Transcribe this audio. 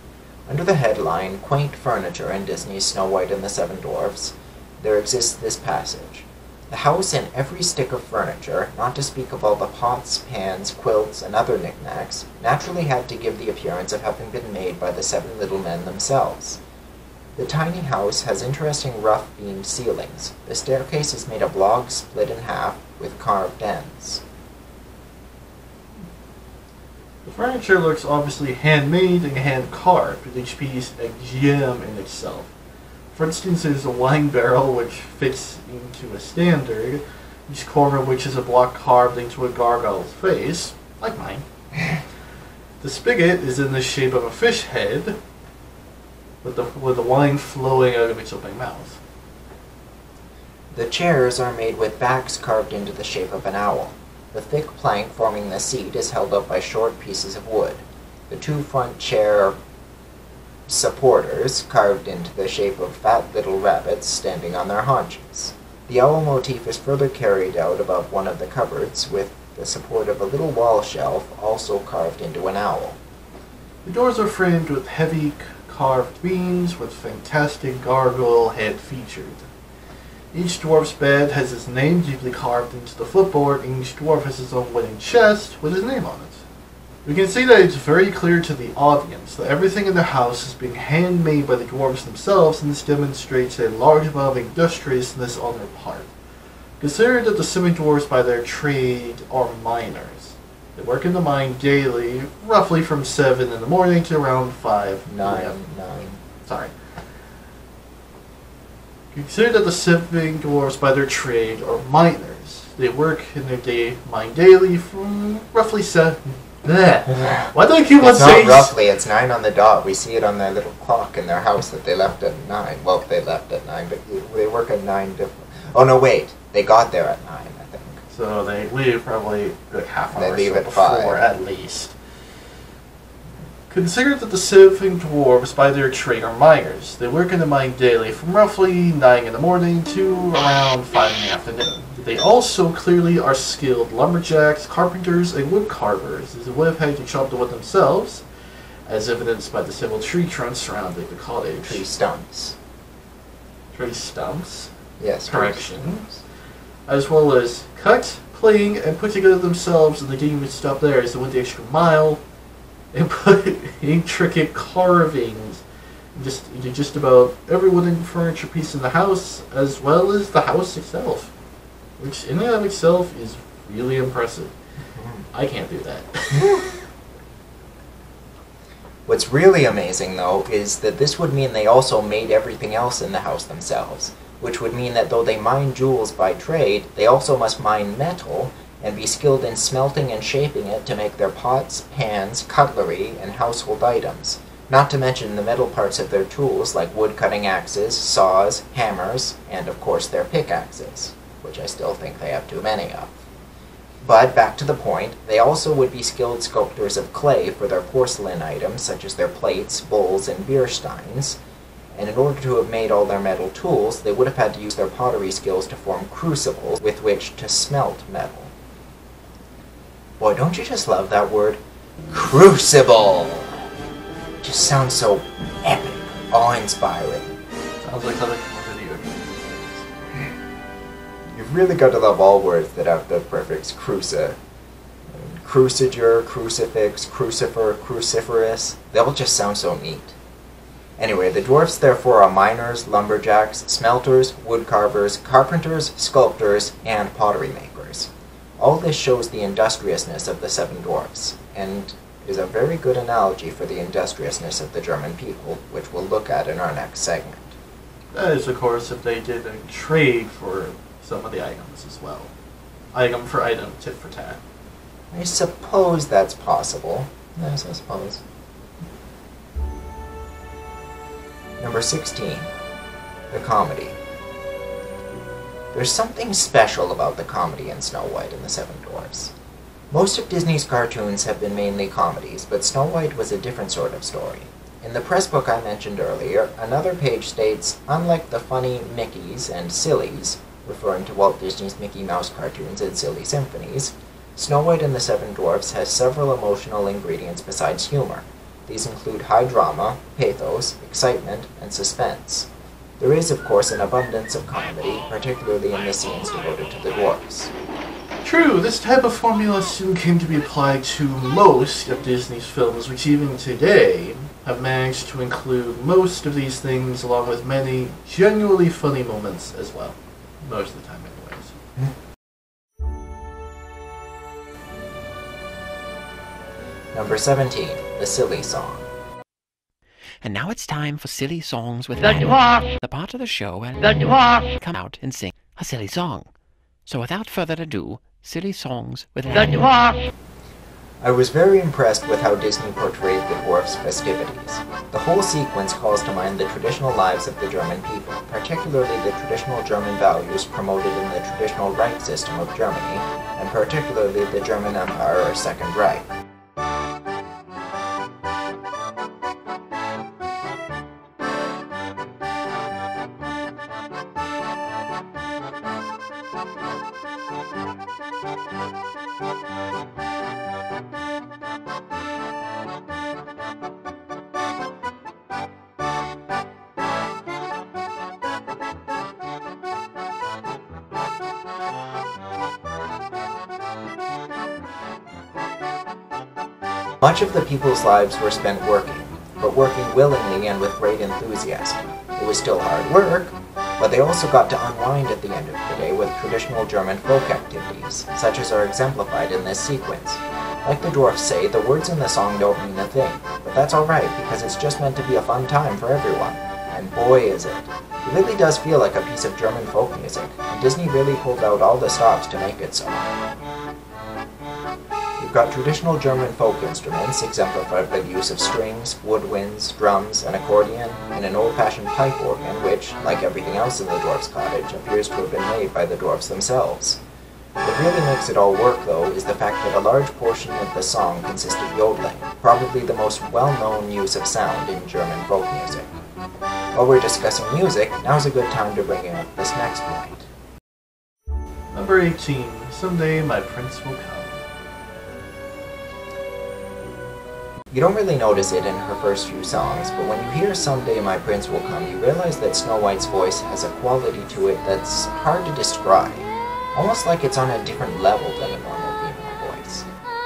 Under the headline, Quaint Furniture in Disney's Snow White and the Seven Dwarfs, there exists this passage. The house and every stick of furniture, not to speak of all the pots, pans, quilts, and other knickknacks, naturally had to give the appearance of having been made by the seven little men themselves. The tiny house has interesting rough beamed ceilings. The staircase is made of logs split in half with carved ends. The furniture looks obviously handmade and hand carved, with each piece a gem in itself. For instance, there's a wine barrel which fits into a standard, each corner of which is a block carved into a gargoyle's face, like mine. The spigot is in the shape of a fish head, with the, with the wine flowing out of its open mouth. The chairs are made with backs carved into the shape of an owl. The thick plank forming the seat is held up by short pieces of wood. The two front chair supporters carved into the shape of fat little rabbits standing on their haunches. The owl motif is further carried out above one of the cupboards with the support of a little wall shelf also carved into an owl. The doors are framed with heavy carved beams with fantastic gargoyle head featured. Each dwarf's bed has his name deeply carved into the footboard, and each dwarf has his own wooden chest with his name on it. We can see that it's very clear to the audience that everything in the house is being handmade by the dwarves themselves, and this demonstrates a large amount of industriousness on their part. Consider that the semi-dwarves by their trade are miners. They work in the mine daily, roughly from 7 in the morning to around 5 Nine, p.m. nine. Sorry. Consider that the semi dwarves by their trade are miners. They work in their day, mine daily from roughly seven. Bleh. Why do I keep on saying? roughly, it's nine on the dot. We see it on their little clock in their house that they left at nine. Well, they left at nine, but they work at nine to. Oh no, wait. They got there at nine, I think. So they leave probably like half an They hour or leave so at before, five. at least. Consider that the seven dwarves by their trade are miners. They work in the mine daily from roughly 9 in the morning to around 5 in the afternoon. They also clearly are skilled lumberjacks, carpenters, and wood carvers, as they would have had to chop the wood themselves, as evidenced by the several tree trunks surrounding the cottage. Tree stumps. Tree stumps, Yes. tree correction, stumps. As well as cut, playing, and put together themselves, and they didn't even stop there, as they went the extra mile and put intricate carvings just into just about every wooden furniture piece in the house, as well as the house itself, which in and of itself is really impressive. Mm-hmm. I can't do that. What's really amazing, though, is that this would mean they also made everything else in the house themselves, which would mean that though they mine jewels by trade, they also must mine metal and be skilled in smelting and shaping it to make their pots, pans, cutlery, and household items. Not to mention the metal parts of their tools like wood cutting axes, saws, hammers, and of course their pickaxes, which I still think they have too many of. But back to the point, they also would be skilled sculptors of clay for their porcelain items, such as their plates, bowls, and beer steins. And in order to have made all their metal tools, they would have had to use their pottery skills to form crucibles with which to smelt metal. Boy, don't you just love that word? Crucible! Just sounds so epic, awe-inspiring. Sounds like something from a video game. You've really got to love all words that have the prefix cruci. Cruciger, crucifix, crucifer, cruciferous. They all just sound so neat. Anyway, the dwarfs therefore are miners, lumberjacks, smelters, woodcarvers, carpenters, sculptors, and pottery makers. All this shows the industriousness of the seven dwarfs, and is a very good analogy for the industriousness of the German people, which we'll look at in our next segment. That is, of course, if they did a trade for some of the items as well. Item for item, tit for tat. I suppose that's possible. Yes, I suppose. Number 16. The comedy. There's something special about the comedy in Snow White and the Seven Dwarfs. Most of Disney's cartoons have been mainly comedies, but Snow White was a different sort of story. In the press book I mentioned earlier, another page states, unlike the funny Mickeys and Sillies, referring to Walt Disney's Mickey Mouse cartoons and Silly Symphonies, Snow White and the Seven Dwarfs has several emotional ingredients besides humor. These include high drama, pathos, excitement, and suspense. There is, of course, an abundance of comedy, particularly in the scenes devoted to the dwarfs. True, this type of formula soon came to be applied to most of Disney's films, which even today have managed to include most of these things along with many genuinely funny moments as well. Most of the time, Number 17, The Silly Song. And now it's time for silly songs with The Lanny, dwarf. the part of the show where The Lanny dwarf. come out and sing a silly song. So without further ado, silly songs with The Lanny. dwarf. I was very impressed with how Disney portrayed the dwarfs' festivities. The whole sequence calls to mind the traditional lives of the German people, particularly the traditional German values promoted in the traditional Reich system of Germany, and particularly the German Empire or Second Reich. Much of the people's lives were spent working, but working willingly and with great enthusiasm. It was still hard work, but they also got to unwind at the end of the day with traditional German folk activities, such as are exemplified in this sequence. Like the dwarfs say, the words in the song don't mean a thing, but that's alright because it's just meant to be a fun time for everyone. And boy is it. It really does feel like a piece of German folk music, and Disney really pulled out all the stops to make it so. You've got traditional German folk instruments exemplified by the use of strings, woodwinds, drums, an accordion, and an old-fashioned pipe organ which, like everything else in the dwarf's cottage, appears to have been made by the dwarfs themselves. What really makes it all work, though, is the fact that a large portion of the song consists of yodeling, probably the most well-known use of sound in German folk music. While we're discussing music, now's a good time to bring up this next point. Number 18. Someday my prince will come. You don't really notice it in her first few songs, but when you hear Someday My Prince Will Come, you realize that Snow White's voice has a quality to it that's hard to describe. Almost like it's on a different level than a normal female voice.